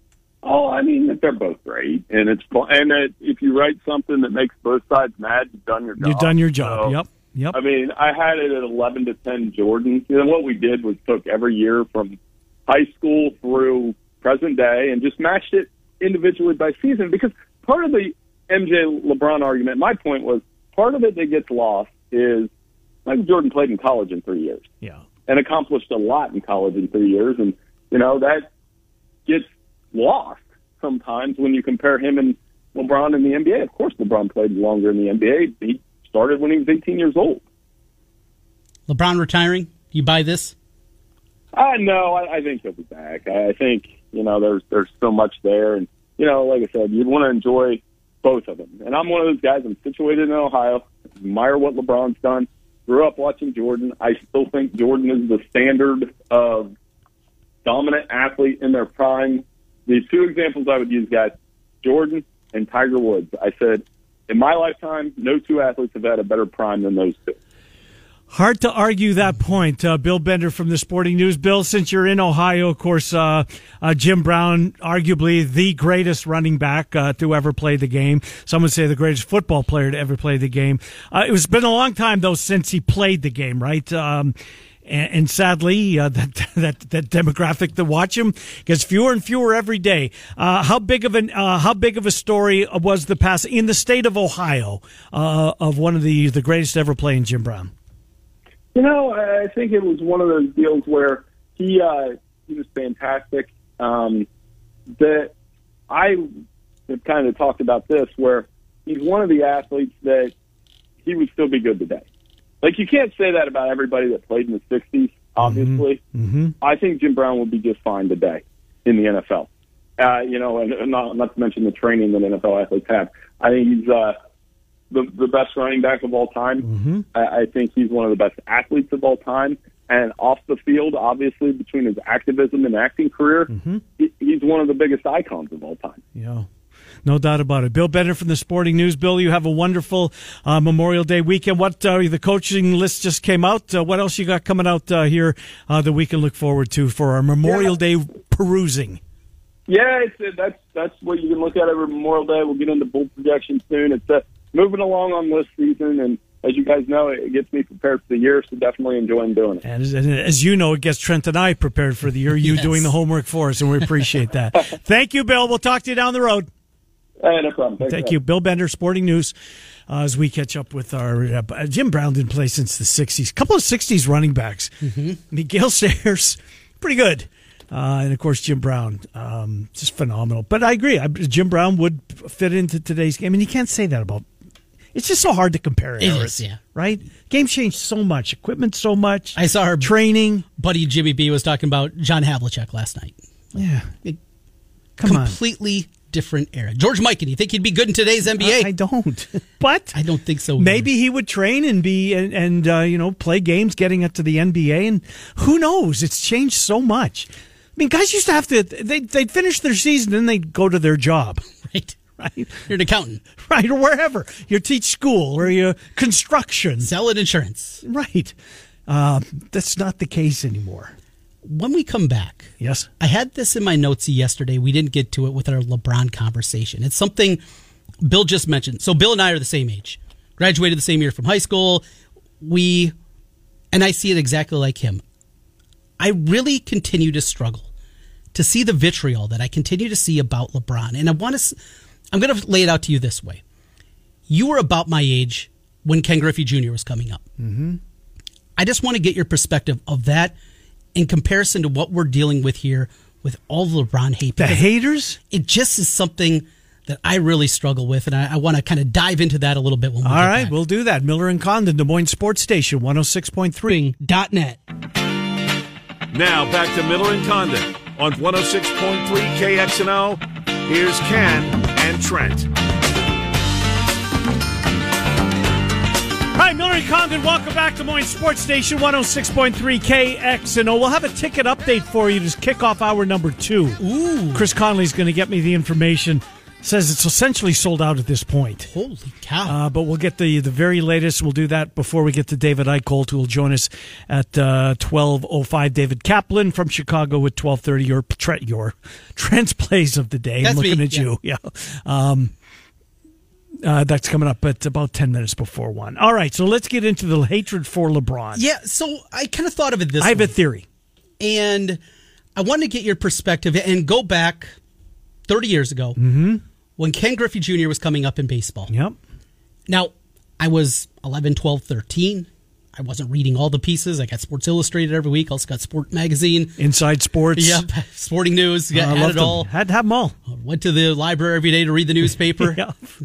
Oh, I mean, that they're both great, and it's fun. And it, if you write something that makes both sides mad, you've done your job. You've done your job. So, Yep. Yep. I mean, I had it at 11 to 10 Jordan. And what we did was took every year from high school through present day and just matched it individually by season because part of the MJ LeBron argument, my point was part of it that gets lost is Michael Jordan played in college in three years Yeah. and accomplished a lot in college in three years. And, you know, that gets lost sometimes when you compare him and LeBron in the NBA. Of course, LeBron played longer in the NBA. He started when he was 18 years old. LeBron retiring? You buy this? Uh, no, I, I think he'll be back. I, I think you know there's there's so much there, and you know, like I said, you'd want to enjoy both of them. And I'm one of those guys. I'm situated in Ohio. Admire what LeBron's done. Grew up watching Jordan. I still think Jordan is the standard of dominant athlete in their prime. The two examples I would use, guys, Jordan and Tiger Woods. I said, in my lifetime, no two athletes have had a better prime than those two. Hard to argue that point, uh, Bill Bender from the Sporting News. Bill, since you're in Ohio, of course, uh, uh, Jim Brown, arguably the greatest running back uh, to ever play the game. Some would say the greatest football player to ever play the game. Uh, it was been a long time though since he played the game, right? Um, and, and sadly, uh, that, that that demographic to watch him gets fewer and fewer every day. Uh, how big of an uh, how big of a story was the pass in the state of Ohio uh, of one of the the greatest ever playing Jim Brown? You know, I think it was one of those deals where he uh, he was fantastic. Um, that I have kind of talked about this, where he's one of the athletes that he would still be good today. Like you can't say that about everybody that played in the '60s. Obviously, I think Jim Brown will be just fine today in the NFL. Uh, you know, and, and not, not to mention the training that NFL athletes have. I think he's uh, the the best running back of all time. Mm-hmm. I, I think he's one of the best athletes of all time. And off the field, obviously, between his activism and acting career, Mm-hmm. he, he's one of the biggest icons of all time. Yeah. No doubt about it. Bill Bender from the Sporting News. Bill, you have a wonderful uh, Memorial Day weekend. What uh, the coaching list just came out. Uh, what else you got coming out uh, here uh, that we can look forward to for our Memorial Day perusing? Yeah, it's uh, that's that's what you can look at over Memorial Day. We'll get into bull projection soon. It's uh, moving along on list season, and as you guys know, it gets me prepared for the year. So definitely enjoying doing it. And as, and as you know, it gets Trent and I prepared for the year. You Yes. doing the homework for us, and we appreciate that. Thank you, Bill. We'll talk to you down the road. Hey, no problem. Thanks, Thank guys. you, Bill Bender, Sporting News. Uh, as we catch up with our uh, Jim Brown didn't play since the '60s. Couple of '60s running backs, Mm-hmm. Miguel Sayers, pretty good, uh, and of course Jim Brown, um, just phenomenal. But I agree, I, Jim Brown would fit into today's game, and you can't say that about. It's just so hard to compare. It is, yeah. Right? Game changed so much, equipment so much. I saw our- training. Buddy Jimmy B was talking about John Havlicek last night. Yeah, It- come on. Completely different era. George Mike, and you think he'd be good in today's NBA? Uh, I don't. But I don't think so. Maybe he would train and be and, and uh, you know play games, getting up to the NBA, and who knows? It's changed so much. I mean, guys used to have to they they'd finish their season, then they'd go to their job, Right. right, You're an accountant. right, or wherever you teach school or you construction, Valid insurance. right? Um, that's not the case anymore. When we come back, Yes. I had this in my notes yesterday. We didn't get to it with our LeBron conversation. It's something Bill just mentioned. So Bill and I are the same age. Graduated the same year from high school. We and I see it exactly like him. I really continue to struggle to see the vitriol that I continue to see about LeBron. And I want to I'm going to lay it out to you this way. You were about my age when Ken Griffey Jr. was coming up. Mm-hmm. I just want to get your perspective of that in comparison to what we're dealing with here with all the LeBron hate. The because haters. It just is something that I really struggle with, and I, I want to kind of dive into that a little bit when we All get right, back. we'll do that. Miller and Condon, Des Moines Sports Station, one hundred six point three. Dot .net. Now back to Miller and Condon on 106.3 KXNO. Here's Ken and Trent. Hi, Miller and Condon. Welcome back to Des Moines Sports Station 106.3 KXNO. oh, We'll have a ticket update for you to kick off hour number two. Ooh. Chris Conley's going to get me the information. Says it's essentially sold out at this point. Holy cow! Uh, but we'll get the the very latest. We'll do that before we get to David Eicholt, who will join us at uh, twelve oh five. David Kaplan from Chicago at twelve thirty. Your tre- your trans plays of the day. That's I'm looking me, at yeah. you. Yeah. Um, uh, that's coming up at about ten minutes before one. All right, so let's get into the hatred for LeBron. yeah, so I kind of thought of it this I have way, a theory. and I want to get your perspective and go back 30 years ago Mm-hmm. when Ken Griffey Jr. was coming up in baseball. Yep. Now, I was 11, 12, 13. I wasn't reading all the pieces. I got Sports Illustrated every week. Also got Sport Magazine. Inside sports. Yep. Sporting News. Yeah, I had loved it them. all. Had had them all. Went to the library every day to read the newspaper. Yeah.